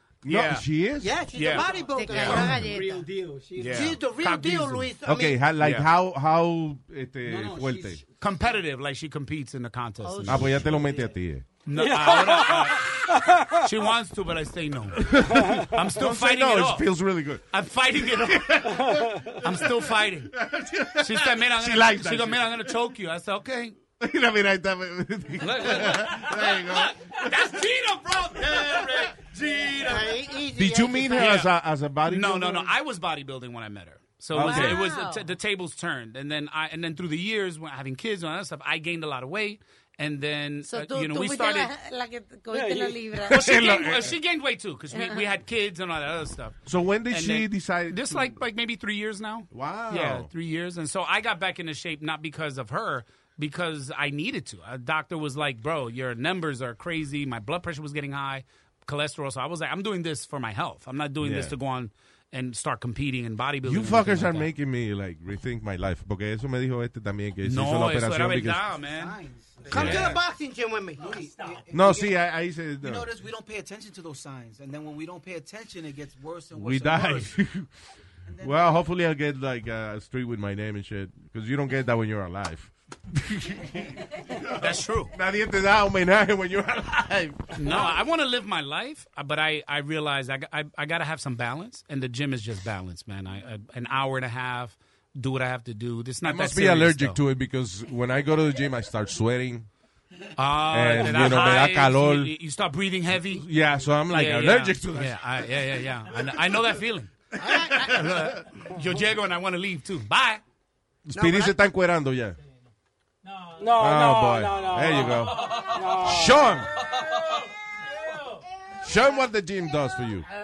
No, Yeah. she is? Yeah, she's Yeah. a bodybuilder. Te cayó la galleta. Real deal. She's Yeah. She's the real Cock deal, diesel. Luis. I Okay, mean, how, like, Yeah. how, how, este, no, fuerte. Competitive, like she competes in the contest. Oh, Ah, pues ya te lo mete a ti, eh. No, I don't- she wants to, but I say no. I'm still Don't say fighting no, it it off. feels really good. I'm fighting it. off. I'm still fighting. She said, "Man, I'm She gonna." likes she that go, shit. "Man, I'm gonna choke you." I said, "Okay." Mira, mira, ahí está. There you go. That's Gina, bro. Derek, Gina. Did you meet her as a, as a body? No, no, no. I was bodybuilding when I met her. So it was, Okay. it was Wow. the, t- the tables turned, and then I and then through the years, when having kids and all that stuff, I gained a lot of weight, and then uh, So tú, you know tú we fuiste started. la, la que cogiste la libra. Well, she, gained, uh, she gained weight too because we, we had kids and all that other stuff. So when did And she then- decide? This to- like like maybe three years now. Wow. Yeah, three years, and so I got back into shape not because of her, because I needed to. A doctor was like, "Bro, your numbers are crazy. My blood pressure was getting high, cholesterol." So I was like, "I'm doing this for my health. I'm not doing this Yeah. to go on and start competing in bodybuilding." You and stuff fuckers like are that. making me like rethink my life. Porque eso me dijo este también que se hizo No, la eso era operación. verdad, because- man. Come to Yeah. the boxing gym with me. No, sí, ahí ahí se. You no. notice we don't pay attention to those signs, and then when we don't pay attention, it gets worse and worse. We and die. worse. well, hopefully I'll get like uh, a street with my name and shit. Because you don't get that when you're alive. That's true. Nadie te da homenaje when you're alive. No, I want to live my life, uh, but I I realize I, g- I, got to have some balance, and the gym is just balance, man. I, I an hour and a half, do what I have to do. It's not I that must be serious, allergic though. to it because when I go to the gym, I start sweating. Ah, and, te you da know, me da hives, calor. You, you start breathing heavy. Yeah, so I'm like Yeah, allergic to yeah. that. Yeah, I, yeah, yeah, yeah. I know, I know that feeling. Yo llego and I want to leave too. Bye. Speedy se está encuerando ya. No, oh, boy. no, no. There you go. No. Sean! Show him what the gym does for you